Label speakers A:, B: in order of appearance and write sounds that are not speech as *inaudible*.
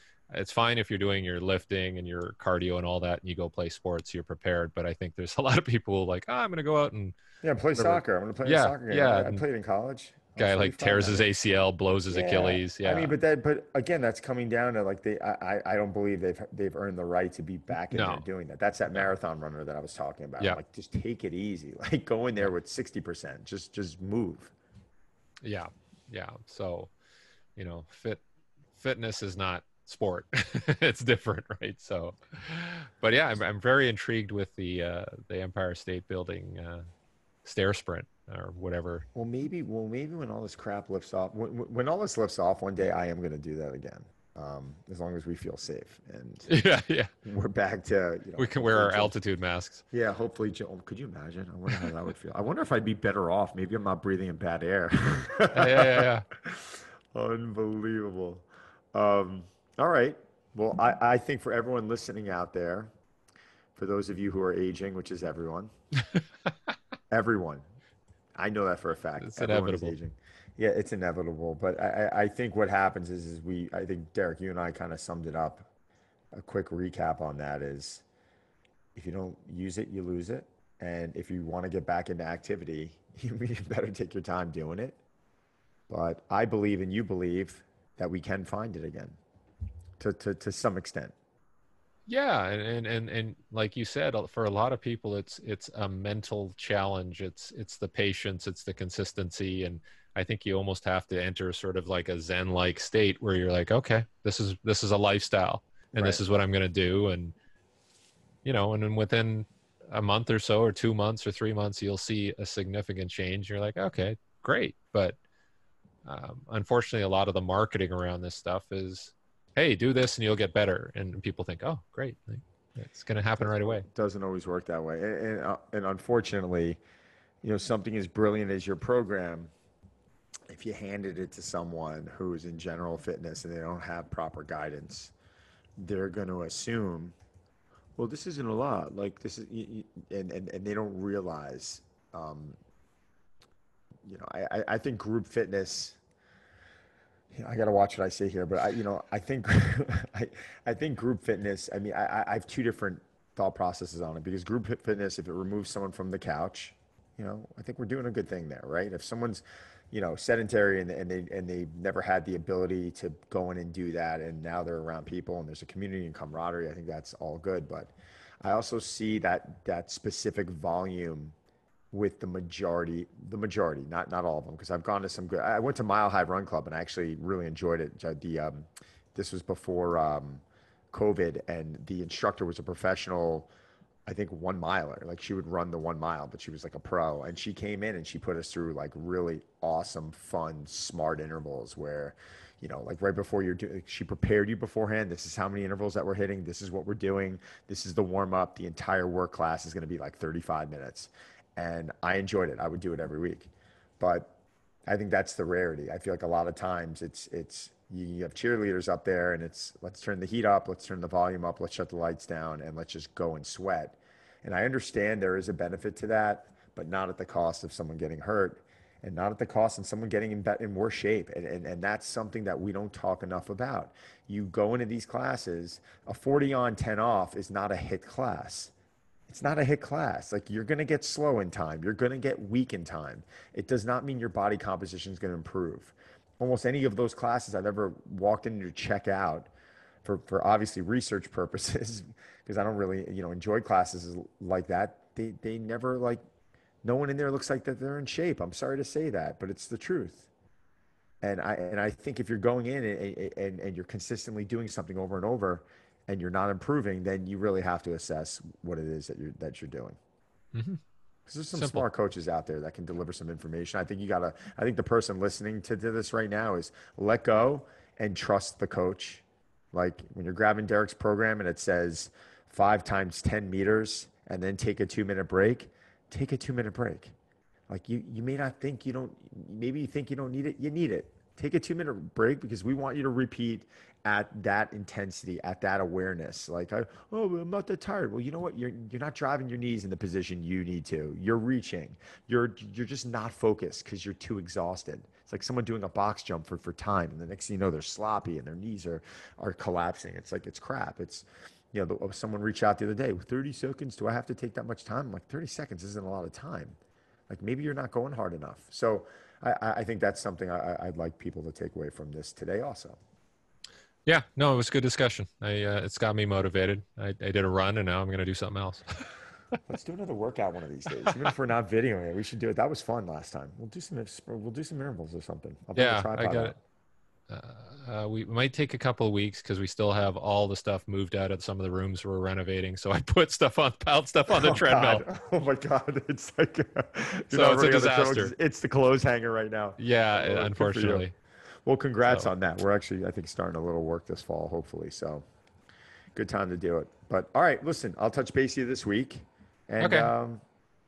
A: it's fine if you're doing your lifting and your cardio and all that, and you go play sports, you're prepared. But I think there's a lot of people like, oh, I'm going to go out and
B: Yeah, play
A: Whatever.
B: soccer. I'm gonna play
A: Yeah,
B: soccer game.
A: yeah,
B: I, I played in college.
A: Guy like tears his. ACL, blows his
B: Yeah.
A: Achilles. Yeah,
B: I mean, but that, but again, that's coming down to like they, I, I, don't believe they've they've earned the right to be back in there doing that. That's that marathon runner that I was talking about.
A: Yeah.
B: Like, just take it easy. *laughs* Like, go in there with sixty percent. Just, just move.
A: yeah yeah so you know fit fitness is not sport *laughs* it's different right so but yeah I'm, I'm very intrigued with the uh the empire state building uh stair sprint or whatever
B: Well, maybe, well, maybe when all this crap lifts off, when, when- all this lifts off, one day I am going to do that again. Um, as long as we feel safe and *laughs*
A: yeah yeah
B: we're back to, you know,
A: we can wear our altitude masks
B: Yeah, hopefully, Joe. Could you imagine? I wonder how that would feel. I wonder if I'd be better off. Maybe I'm not breathing in bad air.
A: yeah yeah, yeah. *laughs*
B: Unbelievable. Um, all right. Well, I, I think for everyone listening out there, for those of you who are aging, which is everyone, *laughs* everyone, I know that for a fact.
A: It's
B: Everyone
A: inevitable.
B: aging. Yeah, it's inevitable. But I, I I think what happens is, is we, I think Derek, you and I kind of summed it up. A quick recap on that is if you don't use it, you lose it. And if you want to get back into activity, *laughs* you *laughs* better take your time doing it. But I believe and you believe that we can find it again to, to, to some extent.
A: Yeah and, and and and like you said uh, for a lot of people it's it's a mental challenge. It's it's the patience it's the consistency and i think you almost have to enter sort of like a zen like state where you're like okay this is this is a lifestyle and this is what i'm going to do and you know and then within a month or so or two months or three months you'll see a significant change. You're like okay great but um, unfortunately a lot of the marketing around this stuff is hey do this and you'll get better and people think oh great it's going to happen right away
B: doesn't always work that way. And, and, uh, and unfortunately, you know, something as brilliant as your program, if you handed it to someone who's in general fitness and they don't have proper guidance, they're going to assume, well, this isn't a lot. Like this is, y- y- and, and, and they don't realize, um, you know, I, I, think group fitness, you I got to watch what I say here, but I, you know, I think, *laughs* I, I think group fitness, I mean, I, I- have two different thought processes on it because group fitness, if it removes someone from the couch, you know, I think we're doing a good thing there, right? If someone's, you know, sedentary and, and they, and they never had the ability to go in and do that. And now they're around people and there's a community and camaraderie. I think that's all good. But I also see that, that specific volume with the majority, the majority, not not all of them, because I've gone to some good. I went to Mile High Run Club and I actually really enjoyed it. The um, this was before um, COVID, and the instructor was a professional. I think one miler. Like she would run the one mile, but she was like a pro. And she came in and she put us through like really awesome, fun, smart intervals where, you know, like right before you're doing, she prepared you beforehand. This is how many intervals that we're hitting. This is what we're doing. This is the warm up. The entire work class is going to be like 35 minutes. And I enjoyed it. I would do it every week. But I think that's the rarity. I feel like a lot of times it's it's you have cheerleaders up there and it's let's turn the heat up, let's turn the volume up, let's shut the lights down, and let's just go and sweat. And I understand there is a benefit to that, but not at the cost of someone getting hurt and not at the cost of someone getting in, bet in worse shape. And, and, and that's something that we don't talk enough about. You go into these classes, a 40 on, 10 off is not a HIIT class it's not a HIIT class. Like you're going to get slow in time. You're going to get weak in time. It does not mean your body composition is going to improve. Almost any of those classes I've ever walked into to check out for, for obviously research *laughs* purposes, because I don't really, you know, enjoy classes like that. They, they never like, no one in there looks like that they're in shape. I'm sorry to say that, but it's the truth. And I, and I think if you're going in and, and, and you're consistently doing something over and over, and you're not improving, then you really have to assess what it is that you're that you're doing.
A: Mhm.
B: Because there's some
A: Simple.
B: smart coaches out there that can deliver some information. I think you gotta. I think the person listening to, to this right now is let go and trust the coach. Like when you're grabbing Derek's program and it says five times ten meters and then take a two minute break, take a two minute break. Like you, you may not think you don't. Maybe you think you don't need it. You need it. Take a two minute break because we want you to repeat at that intensity, at that awareness. Like, I, oh, I'm not that tired. Well, you know what? You're you're not driving your knees in the position you need to. You're reaching. You're you're just not focused because you're too exhausted. It's like someone doing a box jump for for time, and the next thing you know, they're sloppy and their knees are are collapsing. It's like it's crap. It's you know, oh, someone reached out the other day. 30 seconds. Do I have to take that much time? I'm like 30 seconds isn't a lot of time. Like maybe you're not going hard enough. So I, I think that's something I, I'd like people to take away from this today also.
A: Yeah, no, it was a good discussion. I uh, it's got me motivated. I, I did a run, and now I'm gonna do something else. *laughs*
B: Let's do another workout one of these days. Even if we're not videoing it, we should do it. That was fun last time. We'll do some we'll do some intervals or something. I'll
A: yeah, I got
B: out.
A: it. Uh, we might take a couple of weeks because we still have all the stuff moved out of some of the rooms we're renovating. So I *laughs* put stuff on, piled stuff on the
B: Oh,
A: treadmill.
B: God. Oh my god, *laughs* it's like you're
A: So it's a
B: on the
A: disaster.
B: It's, the clothes hanger right now.
A: Yeah,
B: Oh, good for you.
A: unfortunately.
B: Well, congrats
A: So-
B: on that. We're actually, I think, starting a little work this fall, hopefully. So, good time to do it. But all right, listen, I'll touch base with you this week. And
A: Okay.
B: um,